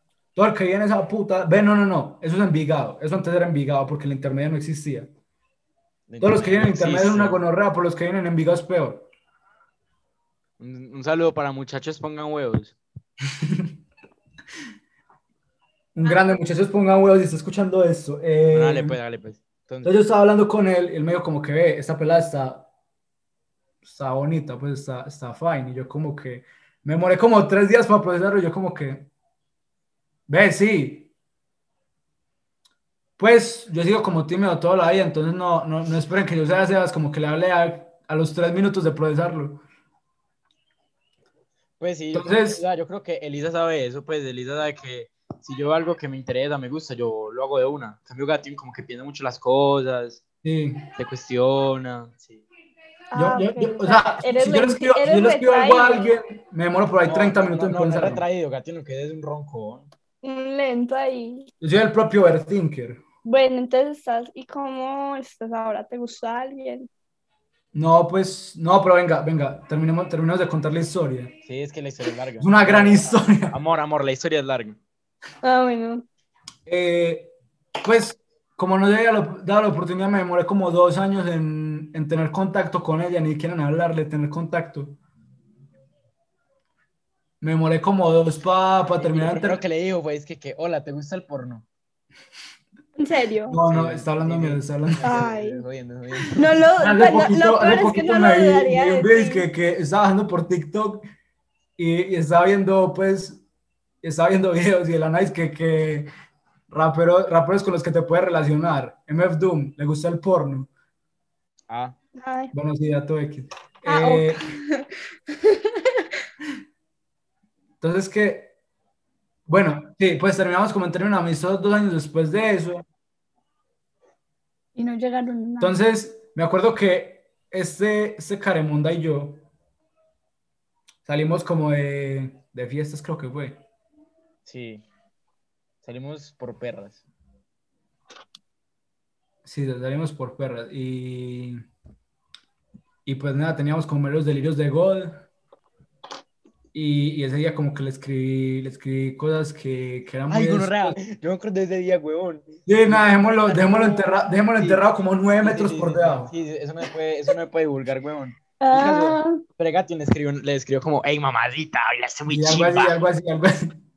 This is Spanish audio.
Todo el que viene esa puta. Ve, no, no, no. Eso es Envigado. Eso antes era Envigado porque la intermedia no existía. Todos los que vienen en intermedia es una Sí, sí. gonorrea, por los que vienen en Envigado es peor. Un, un saludo para muchachos, pongan huevos. Un grande, muchachos, pongan huevos si está escuchando esto. Eh, Bueno, dale pues, dale pues. Entonces, Entonces yo estaba hablando con él y él me dijo como que ve, esta pelada está, está bonita, pues está, está fine. Y yo como que me demoré como tres días para procesarlo. Y yo como que, ve, sí. Pues yo sigo como tímido toda la vida, entonces no, no, no esperen que yo sea Sebas, como que le hable a, a los tres minutos de procesarlo. pues sí, entonces- o sea, yo creo que Elisa sabe eso, pues Elisa sabe que si yo veo algo que me interesa, me gusta, yo lo hago de una. En cambio, Gatín como que piensa mucho las cosas, Sí. te cuestiona. sí. Ah, yo, yo, ok, yo- o o sea, sea, eres si yo le re- escribo, si eres yo le escribo algo a retraído. alguien, me demoro por ahí No, 30 no, minutos en No, no, no, procesarlo. retraído, Gatín, lo que es un roncón. Un lento ahí. yo soy el propio Vertinker. Bueno, entonces estás, ¿y cómo estás ahora? ¿Te gusta alguien? No, pues, no, pero venga, venga, terminemos, terminemos de contar la historia. Sí, es que la historia es larga. Es una gran historia. Amor, amor, la historia es larga. Ah, bueno. Eh, pues, como no le había lo- dado la oportunidad, me demoré como dos años en, en tener contacto con ella, ni quieren hablarle, tener contacto. Me demoré como dos para Y Lo terminar. primero que le digo, pues, es que, que, hola, ¿te gusta el porno? ¿En serio? No, no, Sí, está hablando sí, mierda, sí. está hablando. Ay. Jodiendo, jodiendo. No lo, Hace pues, lo- poquito- lo hace peor es que poquito no lo me vi- dudaría vi un de Reels ti. que, que estaba bajando por TikTok y, y estaba viendo, pues, estaba viendo videos y el análisis que, que rapero- raperos con los que te puedes relacionar. MF Doom, le gusta el porno. Ah, Ay, Bueno, sí, dato X. Ah, Eh, Entonces que, bueno, sí, pues terminamos como en términos amistosos dos años después de eso. y no llegaron a nada. Entonces, me acuerdo que este, este Caremonda y yo salimos como de, de fiestas, creo que fue. Sí. Salimos por perras. Sí, salimos por perras. Y, y pues nada, teníamos como los delirios de gol. Y, y ese día como que le escribí, le escribí cosas que, que eran muy... Ay, gonorrea. Yo me acuerdo de ese día, huevón. Sí, nada, dejémoslo, dejémoslo, enterra- dejémoslo Sí. enterrado como nueve Sí, metros sí, sí, por sí, debajo. Sí, sí, eso no me puede, eso no me puede divulgar, huevón. Ah, Fregation le escribió, le escribió como, hey mamadita, bailaste muy Y algo así, chimba. algo así, algo así.